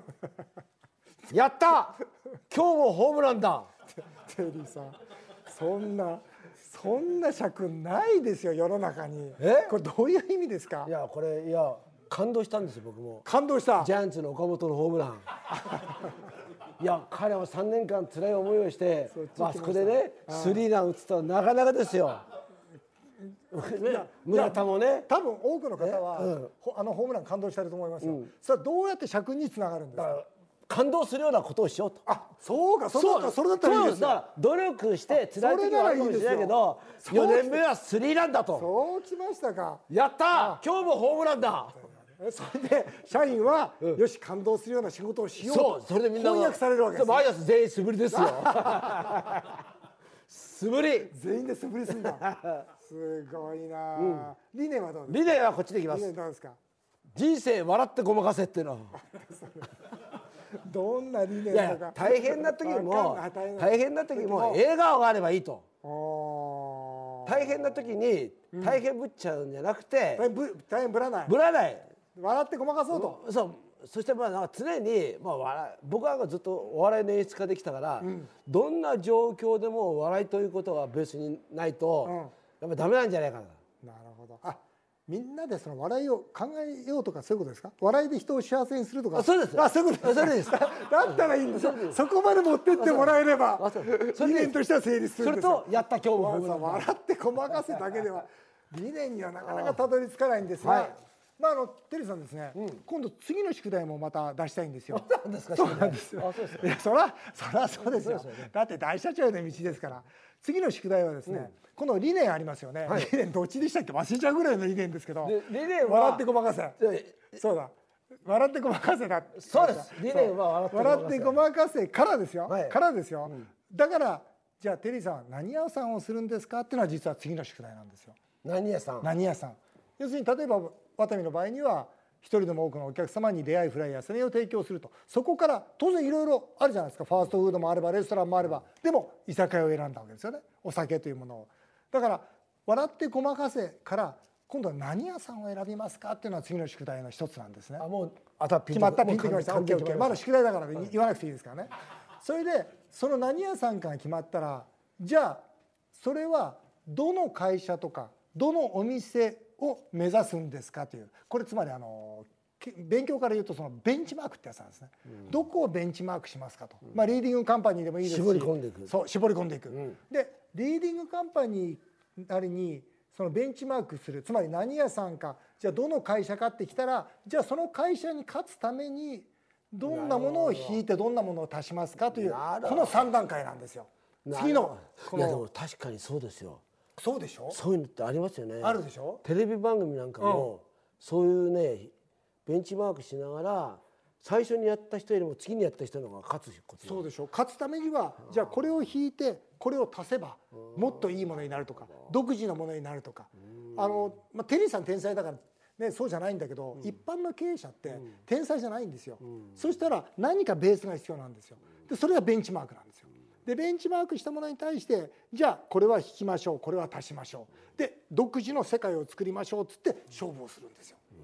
やった今日もホームランだテリーさんそんなそんな社訓ないですよ世の中にえこれどういう意味ですかいやこれいや感動したんですよ僕も感動したジャイアンツの岡本のホームランいや彼は3年間辛い思いをしてそっち行きままああしたそこでねスリーラン打つとはなかなかですよね村田もね多分多くの方は、えうんほあのホームラン感動してると思いますよ、さあどうやって社訓につながるんですか感動するようなことをしようとあそうかそれだったらそれだったらいいですそうよだから努力して辛い時もあるかもしれないけどそれならいいですよ4年目はスリーランだとそうきましたかやった今日もホームランだえそれで社員は、よし感動するような仕事をしようそうとそれでみんな翻訳されるわけですね毎朝全員素振 りですよ素振り全員で素振りするん だすごいなあ、理念はどうですリレーはこっちでいきかま理す念どうですか人生笑ってごまかせってい うのどんな理念いやいだやか大変な時もわかんない大変な時も笑顔があればいいとおー大変な時に大変ぶっちゃうんじゃなくて大変ぶ大変ぶらないぶらない笑ってごまかそうと、そうそしてまあなんか常に、まあ、笑い僕はずっとお笑いの演出家できたから、どんな状況でも笑いということがベースにないと、やっぱダメなんじゃないかななるほどあみんなでその笑いを考えようとかそういうことですか笑いで人を幸せにするとかあそうですあそういうことあそれですだったらいいんですよそこまで持ってってもらえればあそうですそ理れで念としては成立すそるんれですよとやった今日もホームランだ笑ってごまかせだけで は理念にはなかなかたどり着かないんですが、はいまああのテリーさんですね、今度次の宿題もまた出したいんです よ。なんですかそうなんですよ。いやそらそらそうですよ。だって大社長への道ですから。次の宿題はですね、この理念ありますよね、理念どっちでしたっけ忘れちゃうぐらいの理念ですけどで理念は笑ってごまかせでそうだ笑ってごまかせだそうです理念はそう笑笑っっててごごままかせからですよ、はいからですよ、だからじゃあテリーさんは何屋さんをするんですかっていうのは実は次の宿題なんですよ何屋さん何屋さん要するに例えばワタミの場合には一人でも多くのお客様に出会いフライやそれを提供するとそこから当然いろいろあるじゃないですかファーストフードもあればレストランもあればでも居酒屋を選んだわけですよねお酒というものをだから「笑ってごまかせ」から今度は何屋さんを選びますかっていうのは次の宿題の一つなんですねあもうあたピン決とまったピンときましたもう完全 OKOK に決ままだり宿題だからね言わなくていいですからねそれでその何屋さんかが決まったらじゃあそれはどの会社とかどのお店を目指すんですかというこれつまりあのけ勉強から言うとそのベンチマークってやつなんですね、どこをベンチマークしますかと、まあ、リーディングカンパニーでもいいですし絞り込んでいくそう絞り込んでいく、でリーディングカンパニーなりにそのベンチマークするつまり何屋さんかじゃあどの会社かってきたらじゃあその会社に勝つためにどんなものを引いてどんなものを足しますかというなるこほの3段階なんですよな次のこいやでのも確かにそうですよそうでしょそういうのってありますよねあるでしょテレビ番組なんかも、そういうねベンチマークしながら最初にやった人よりも次にやった人の方が勝つことそうでしょ勝つためにはじゃあこれを引いてこれを足せばもっといいものになるとか独自のものになるとかあの、まあ、テリーさん天才だから、ね、そうじゃないんだけど、一般の経営者って天才じゃないんですよ、そしたら何かベースが必要なんですよでそれがベンチマークなんですよでベンチマークしたものに対してじゃあこれは引きましょうこれは足しましょうで独自の世界を作りましょうっつって勝負をするんですよ